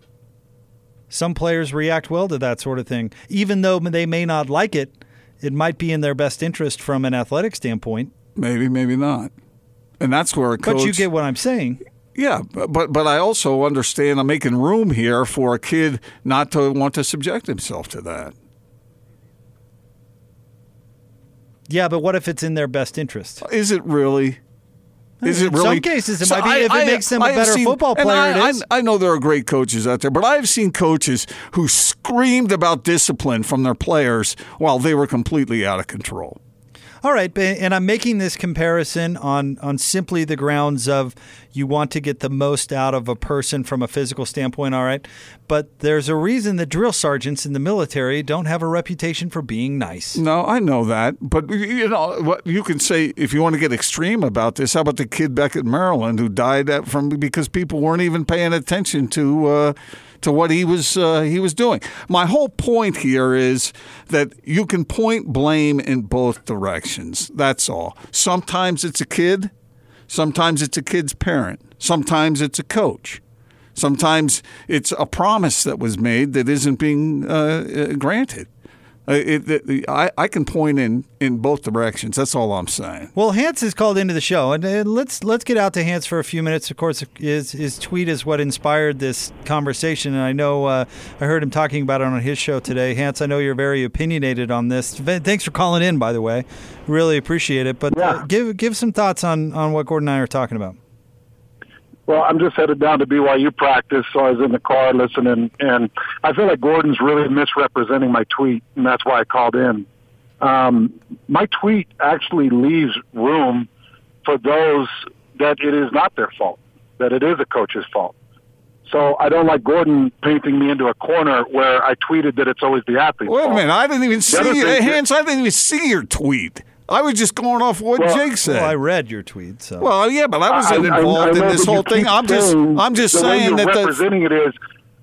Some players react well to that sort of thing. Even though they may not like it, it might be in their best interest from an athletic standpoint. Maybe, maybe not. And that's where a coach. But you get what I'm saying. Yeah, but but I also understand I'm making room here for a kid not to want to subject himself to that. Yeah, but what if it's in their best interest? Is it really? Hmm, is it In really? some cases, it might be if it makes them a have better football and player, I, it is. I, I know there are great coaches out there, but I've seen coaches who screamed about discipline from their players while they were completely out of control. All right, and I'm making this comparison on on simply the grounds of you want to get the most out of a person from a physical standpoint. All right, but there's a reason that drill sergeants in the military don't have a reputation for being nice. No, I know that, but you know what you can say if you want to get extreme about this. How about the kid back at Maryland who died from because people weren't even paying attention to uh, to what he was uh, he was doing. My whole point here is that you can point blame in both directions. That's all. Sometimes it's a kid, sometimes it's a kid's parent, sometimes it's a coach. Sometimes it's a promise that was made that isn't being uh, uh, granted. Uh, it, it, I, I can point in, in both directions. That's all I'm saying. Well, Hans is called into the show, and uh, let's let's get out to Hans for a few minutes. Of course, his his tweet is what inspired this conversation, and I know uh, I heard him talking about it on his show today. Hans, I know you're very opinionated on this. Thanks for calling in, by the way. Really appreciate it. But uh, give give some thoughts on on what Gordon and I are talking about. Well, I'm just headed down to BYU practice, so I was in the car listening, and I feel like Gordon's really misrepresenting my tweet, and that's why I called in. Um, my tweet actually leaves room for those that it is not their fault, that it is a coach's fault. So I don't like Gordon painting me into a corner where I tweeted that it's always the athlete's Wait a fault. minute. I didn't even see thing- uh, Hans. I didn't even see your tweet. I was just going off what Well- Jake said. Well, I read your tweet, so Well, yeah, but I wasn't I- I- involved I in this whole thing. I'm just, saying I'm just the way saying you're that the representing it is,